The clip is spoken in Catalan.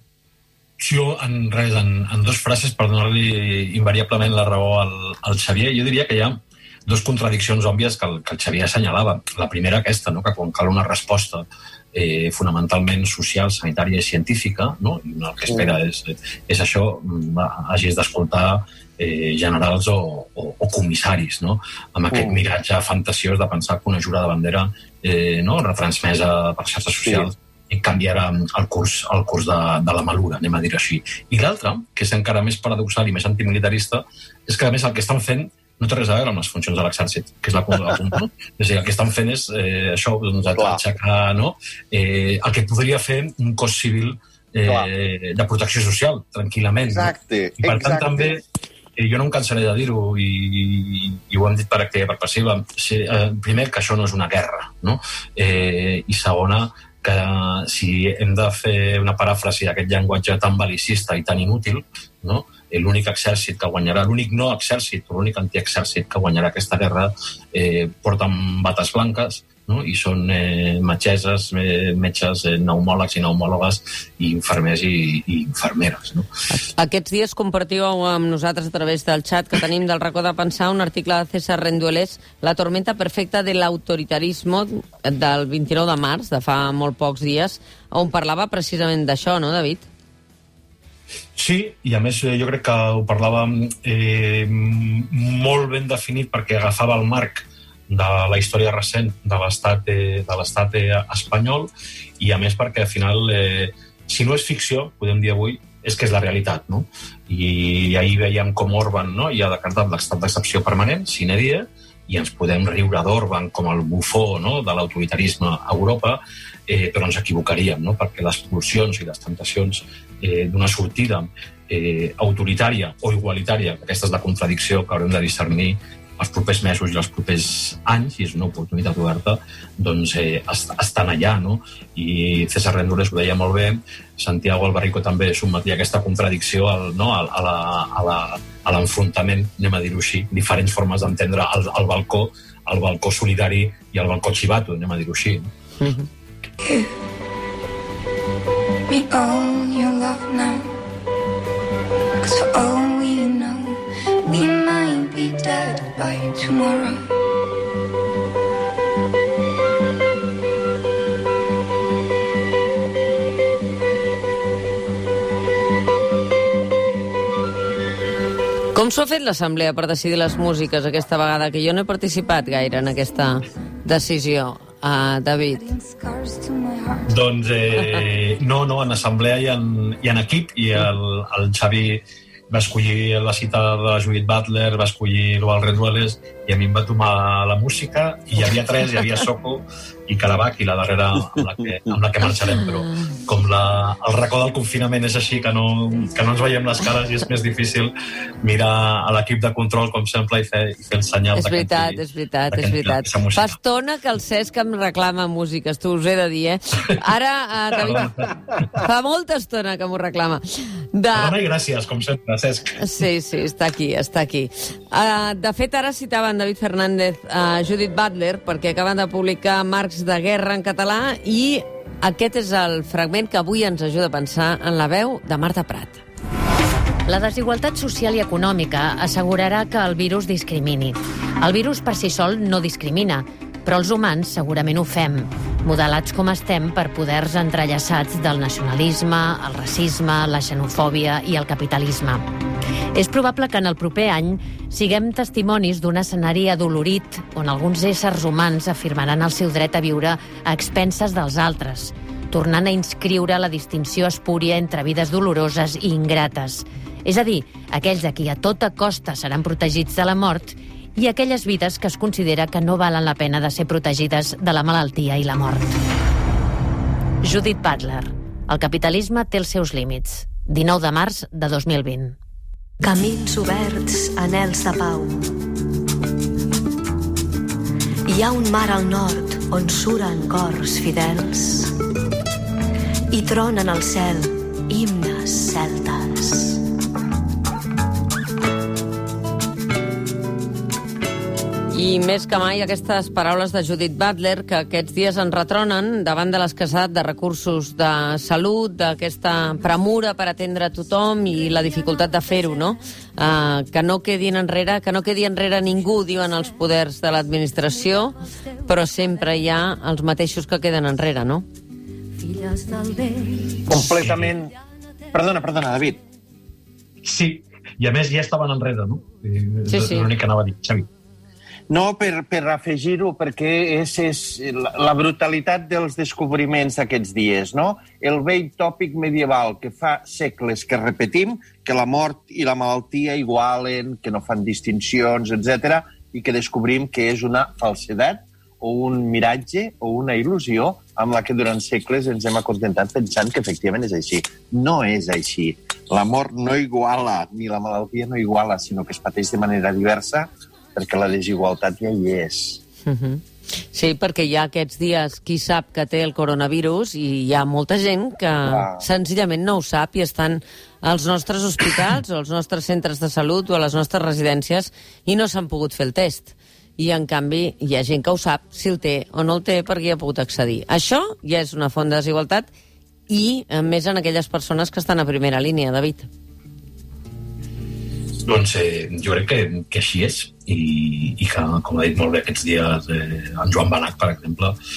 Jo, en res, en, en dos frases per donar-li invariablement la raó al, al Xavier, jo diria que hi ha dos contradiccions òbvies que el, que el Xavier assenyalava. La primera aquesta, no? que quan cal una resposta eh, fonamentalment social, sanitària i científica, no? i el que espera és, és això, mm, hagis d'escoltar eh, generals o, o, o comissaris, no? amb aquest Mm. miratge fantasiós de pensar que una jura de bandera eh, no? retransmesa per xarxes socials i canviarà el curs, el curs de, de la malura, anem a dir així. I l'altre, que és encara més paradoxal i més antimilitarista, és que a més el que estan fent no té res a veure amb les funcions de l'exèrcit, que és la, la punta, no? És a dir, el que estan fent és eh, això, doncs, Clar. aixecar no? eh, el que podria fer un cos civil Clar. eh, de protecció social, tranquil·lament. Exacte, No? I per tant exacte. també eh, jo no em cansaré de dir-ho i, i, i ho hem dit per activa i per passiva. Sí, eh, primer, que això no és una guerra, no? Eh, I segona, que si hem de fer una paràfrasi d'aquest llenguatge tan bel·licista i tan inútil, no? Eh, l'únic exèrcit que guanyarà, l'únic no exèrcit, l'únic antiexèrcit que guanyarà aquesta guerra eh, porten bates blanques, no? i són eh, metgeses, eh, metges, eh, pneumòlegs i pneumòlogues, i infermers i, i infermeres. No? Aquests dies compartiu amb nosaltres a través del xat que tenim del racó de pensar un article de César Rendueles, La tormenta perfecta de l'autoritarismo del 29 de març, de fa molt pocs dies, on parlava precisament d'això, no, David? Sí, i a més eh, jo crec que ho parlava eh, molt ben definit perquè agafava el marc de la història recent de l'estat eh, de l'estat eh, espanyol i a més perquè al final eh, si no és ficció, podem dir avui és que és la realitat, no? I ahir veiem com Orban no? ja ha decretat l'estat d'excepció permanent, sine die, i ens podem riure d'Orban com el bufó no? de l'autoritarisme a Europa, eh, però ens equivocaríem, no? perquè les pulsions i les tentacions eh, d'una sortida eh, autoritària o igualitària, aquesta és la contradicció que haurem de discernir els propers mesos i els propers anys, i és una oportunitat oberta, doncs eh, est estan allà, no? I César Rendures ho deia molt bé, Santiago Albarrico també sotmetia aquesta contradicció al, no? a, a la, a la, a l'enfrontament, anem a dir-ho així, diferents formes d'entendre el, el balcó, el balcó solidari i el balcó xivato, anem a dir-ho així. No? me all your love now. Cause for all we know, be dead by tomorrow. Com s'ho ha fet l'Assemblea per decidir les músiques aquesta vegada? Que jo no he participat gaire en aquesta decisió, uh, David. Doncs eh, no, no, en assemblea i en, i en equip, i el, el Xavi va escollir la cita de la Judith Butler, va escollir el Rendueles, i a mi em va tomar la música, i hi havia tres, hi havia Soco i Caravac, i la darrera amb la que, amb la que marxarem, però com la, el racó del confinament és així, que no, que no ens veiem les cares i és més difícil mirar a l'equip de control, com sempre, i fer, i fer el senyal És veritat, és veritat, és veritat. Fa estona que el Cesc em reclama músiques, t'ho us he de dir, eh? Ara, uh, David, fa molta estona que m'ho reclama. De... Perdona i gràcies, com sempre, Cesc. Sí, sí, està aquí, està aquí. Uh, de fet, ara citaven David Fernández a Judith Butler perquè acaben de publicar Marcs de Guerra en català i aquest és el fragment que avui ens ajuda a pensar en la veu de Marta Prat. La desigualtat social i econòmica assegurarà que el virus discrimini. El virus per si sol no discrimina, però els humans segurament ho fem, modelats com estem per poders entrellaçats del nacionalisme, el racisme, la xenofòbia i el capitalisme. És probable que en el proper any siguem testimonis d'un escenari adolorit on alguns éssers humans afirmaran el seu dret a viure a expenses dels altres, tornant a inscriure la distinció espúria entre vides doloroses i ingrates. És a dir, aquells a qui a tota costa seran protegits de la mort i aquelles vides que es considera que no valen la pena de ser protegides de la malaltia i la mort. Judith Butler. El capitalisme té els seus límits. 19 de març de 2020. Camins oberts, anels de pau. Hi ha un mar al nord on suren cors fidels i tronen al cel himnes celtes. I més que mai aquestes paraules de Judith Butler que aquests dies ens retronen davant de l'escassetat de recursos de salut, d'aquesta premura per atendre tothom i la dificultat de fer-ho, no? Uh, que no quedin enrere, que no quedi enrere ningú, diuen els poders de l'administració, però sempre hi ha els mateixos que queden enrere, no? Completament... Perdona, perdona, David. Sí, i a més ja estaven enrere, no? Eh, Sí, sí. L'únic que anava a dir, Xavi. No, per, per afegir-ho, perquè és, és la, brutalitat dels descobriments d'aquests dies, no? El vell tòpic medieval que fa segles que repetim, que la mort i la malaltia igualen, que no fan distincions, etc i que descobrim que és una falsedat o un miratge o una il·lusió amb la que durant segles ens hem acontentat pensant que efectivament és així. No és així. La mort no iguala, ni la malaltia no iguala, sinó que es pateix de manera diversa perquè la desigualtat ja hi és. Uh -huh. Sí, perquè hi ha aquests dies qui sap que té el coronavirus i hi ha molta gent que Clar. senzillament no ho sap i estan als nostres hospitals o als nostres centres de salut o a les nostres residències i no s'han pogut fer el test. I, en canvi, hi ha gent que ho sap si el té o no el té perquè hi ha pogut accedir. Això ja és una font de desigualtat i, a més, en aquelles persones que estan a primera línia, David. Doncs eh, jo crec que, que així és i, i que, com ha dit molt bé aquests dies eh, en Joan Balac, per exemple,